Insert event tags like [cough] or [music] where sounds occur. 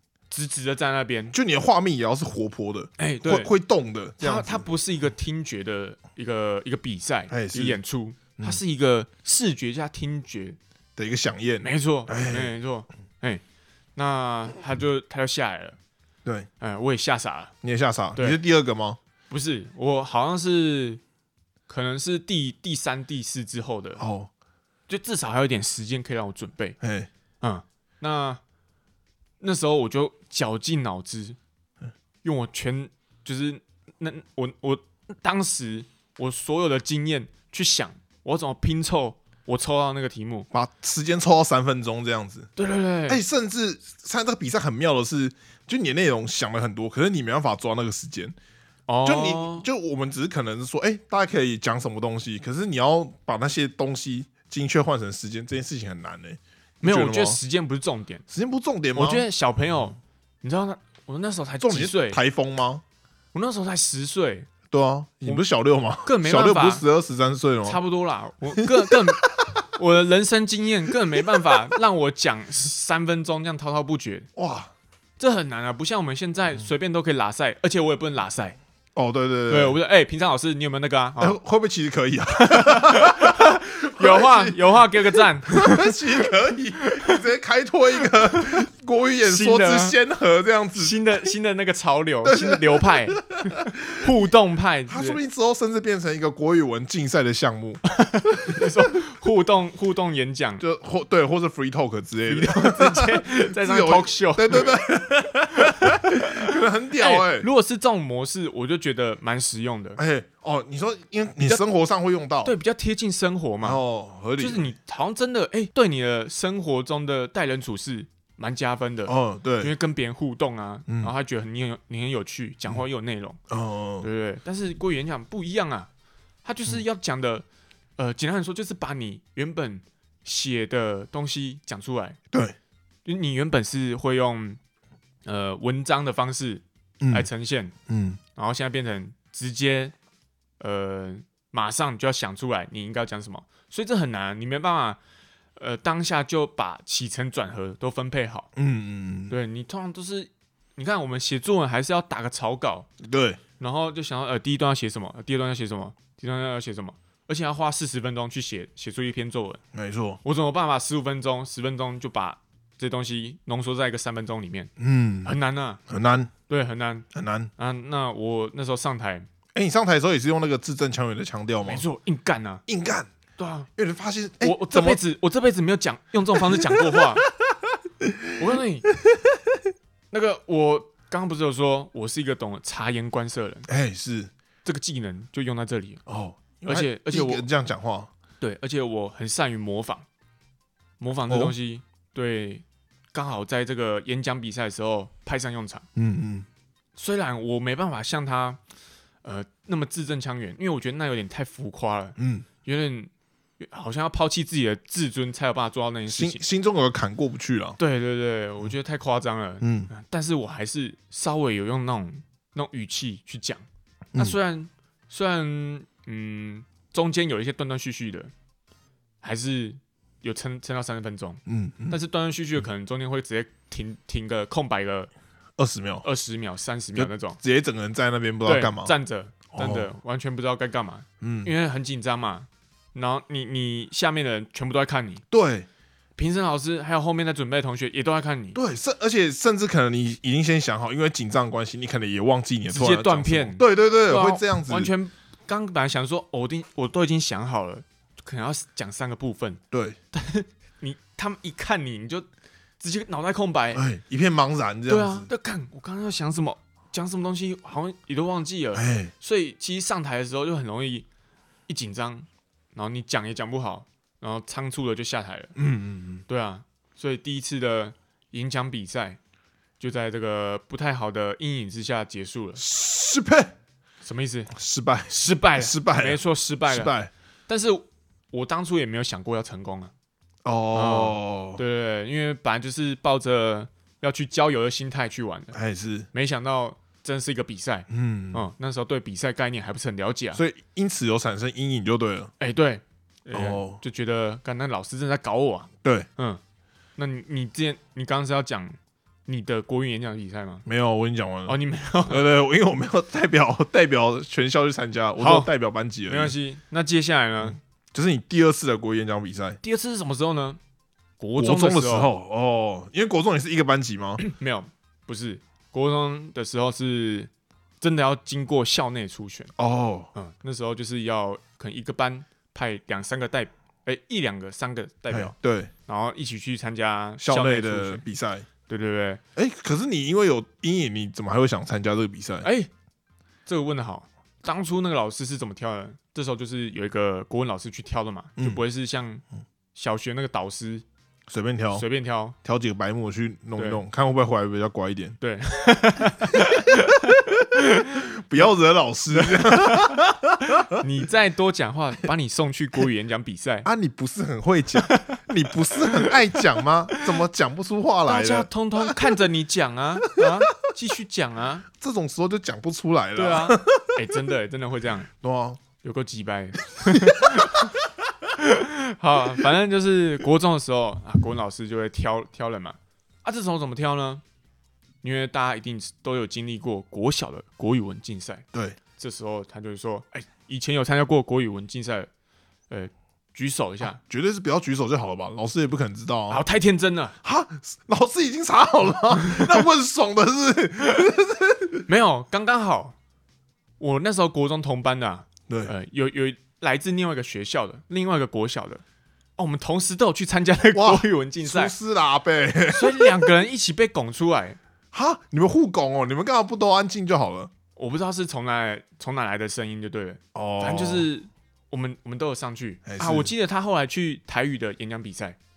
直直的站在那边，就你的画面也要是活泼的，哎、对会。会动的，这样它子它不是一个听觉的一个一个比赛，哎一是个演出，嗯它是一个视觉加听觉的一个响应，没错，哎没错，哎，那他就他就下来了，对，哎，我也吓傻了，你也吓傻，你对是第二个吗？不是，我好像是可能是第第三、第四之后的，哦，就至少还有一点时间可以让我准备，哎，嗯，那那时候我就绞尽脑汁，嗯用我全就是那我我当时我所有的经验去想，我怎么拼凑我抽到那个题目，把时间抽到三分钟这样子，对对对，哎、甚至参这个比赛很妙的是，就你的内容想了很多，可是你没办法抓那个时间。哦，哎就你就我们只是可能是说，哎、大家可以讲什么东西，可是你要把那些东西精确换成时间，这件事情很难呢、没有，觉得我觉得吗时间不是重点。时间不是重点吗？我觉得小朋友，你知道那我那时候才嗯重几点是岁，台风吗？我那时候才十岁，对啊，你不是小六吗？更没小办六不法，是十二十三岁了差吗？不多啦。我更更 [laughs] 我的人生经验更没办法让我讲三分钟这样滔滔不绝，哇，这很难啊，不像我们现在随便都可以拉赛，而且我也不能拉赛。哦，对嗯对对，我说哎，平常老师你有没有那 [laughs] 个啊？哎啊会不会其实可以啊？有话有话给我个赞， [laughs] [laughs] 其实可以，你直接开拓一个国语演说新的之啊先河这样子。新的新的那个潮流，新的 [laughs] 流派，互动派之类的，他说不定之后甚至变成一个国语文竞赛的项目，互动互动演讲，就或对，或是 free talk 之类的。直接在上自由 talk show。对对 [laughs] 对，可能很屌哎哎、欸。如果是这种模式，我就觉得蛮实用的，哎、哦，你说，因为你生活上会用到，对，比较贴近生活嘛。哦，合理，就是你好像真的哎、对你的生活中的待人处事蛮加分的，哦，因对，为跟别人互动啊，嗯然后他觉得你很有你很有趣，讲话又有内容，哦对，不对？但是国语演讲不一样啊，他就是嗯要讲的，呃，简单来说就是把你原本写的东西讲出来，对，就是你原本是会用呃文章的方式来嗯呈现，嗯，然后现在变成直接呃马上就要想出来你应该要讲什么，所以这很难，你没办法呃当下就把起承转合都分配好。嗯嗯对你通常都是，你看我们写作文还是要打个草稿，嗯，对，然后就想要呃第一段要写什么，呃第二段要写什么，第三段要写什么，而且要花四十分钟去写写出一篇作文。没错，我怎么办法十五分钟、十分钟就把这东西浓缩在一个三分钟里面？嗯，很难呐、很难对，很难很难。啊。那我那时候上台，哎、你上台的时候也是用那个字正腔圆的腔调吗没？错，硬干呐、硬干，哦对啊，因为你发现，哎、我我这怎辈么子我这辈子没有讲用这种方式讲过 [laughs] 话。我告诉你，那个我刚刚不是有说我是一个懂察言观色的人，哎、是这个技能就用在这里了。哦，而且而且一个我人这样讲话，对，而且我很善于模仿，模仿这哦东西，对，刚好在这个演讲比赛的时候派上用场。嗯虽然我没办法像他，呃，那么字正腔圆，因为我觉得那有点太浮夸了，嗯有点好像要抛弃自己的自尊才有办法做到那件嗯，事心情。心中有个坎过不去了，对对对，我觉得太夸张了。嗯，啊但是我还是稍微有用那种那种语气去讲。那、嗯虽然虽然嗯中间有一些断断续续的，还是有撑撑到三十分钟，嗯嗯，但是断断续续的可能中间会直接停停个空白个二十秒，二十秒、三十秒那种，直接整个人在那边不知道对干嘛，，站着哦站着、完全不知道该干嘛，嗯，因为很紧张嘛。然后你你下面的人全部都在看你，对评审老师还有后面在准备的同学也都在看你，对，甚而且甚至可能你已经先想好，因为紧张的关系，你可能也忘记你的直突然接要断讲什么片。对对对，对啊会这样子，完全刚本来想说，哦我定我都已经想好了，可能要讲三个部分。对，你他们一看你，你就直接脑袋空白。哎，一片茫然这对样啊子，，那看我刚刚要想什么，讲什么东西，好像也都忘记了。哎，所以其实上台的时候就很容易一紧张，然后你讲也讲不好，然后仓促的就下台了。嗯嗯嗯，对啊，所以第一次的演讲比赛就在这个不太好的阴影之下结束了。失败，什么意思？失败，失败了，失败了哎没错，失败失了。败，但是我当初也没有想过要成功啊，哦，对对对，因为本来就是抱着要去郊游的心态去玩的，还哎是，没想到真是一个比赛。嗯，嗯，那时候对比赛概念还不是很了解啊。所以因此有产生阴影就对了，哎，对，哦，哦，就觉得刚那老师正在搞我啊。对，嗯，那你你之前你刚刚是要讲你的国语演讲比赛吗？没有，我已经讲完了。哦，你没有， [laughs] 对对，我因为我没有代表 [laughs] 代表全校去参加，我好说代表班级而已。没关系。那接下来嗯呢？就是你第二次的国语演讲比赛，第二次是什么时候呢？国国中中的的时候哦，因为国中也是一个班级 [clears throat] 嘛。没有，不是国中的时候是真的要经过校内初选。哦，嗯，那时候就是要可能一个班派两三个代，哎、一两个三个代表哎，对然后一起去参加校内初的选。比赛。对对对，哎，可是你因为有阴影，你怎么还会想参加这个比赛？哎、这个问的好。当初那个老师是怎么挑的？这时候就是有一个国文老师去挑的嘛，嗯哦就不会是像小学那个导师随便挑随便挑。 [laughs] 挑几个白目去弄一对弄，看会不会回来比较乖一点。对， [laughs] [laughs] 不要惹老师你再多讲话，把你送去国语演讲比赛。 [laughs] 啊！你不是很会 [laughs] 讲，你不是很爱讲吗？怎么讲不出话来大家了？通通看着你讲啊啊，继续讲啊，这种时候就讲不出来了。对，啊，哎、真的、真的会这样。对啊，有够鸡掰。 [laughs] 好，反正就是国中的时候啊，国文老师就会挑挑人嘛。啊，这时候怎么挑呢？因为大家一定都有经历过国小的国语文竞赛，对，这时候他就会说：“哎、以前有参加过国语文竞赛的，呃，举手一下。绝对是不要举手就好了吧？老师也不可能知道啊，啊。太天真了，哈，老师已经查好了啊，那问爽的是，没有，刚刚好。我那时候国中同班的、啊，对，呃，有有来自另外一个学校的，另外一个国小的，哦，我们同时都有去参加那个哇国语文竞赛出，师啦呗。所以两个人一起被拱出来， [laughs] 哈，你们互拱哦，你们干嘛不都安静就好了？我不知道是从哪从哪来的声音，就对了，哦反正就是我们我们都有上去哎啊。是我记得他后来去台语的演讲比赛，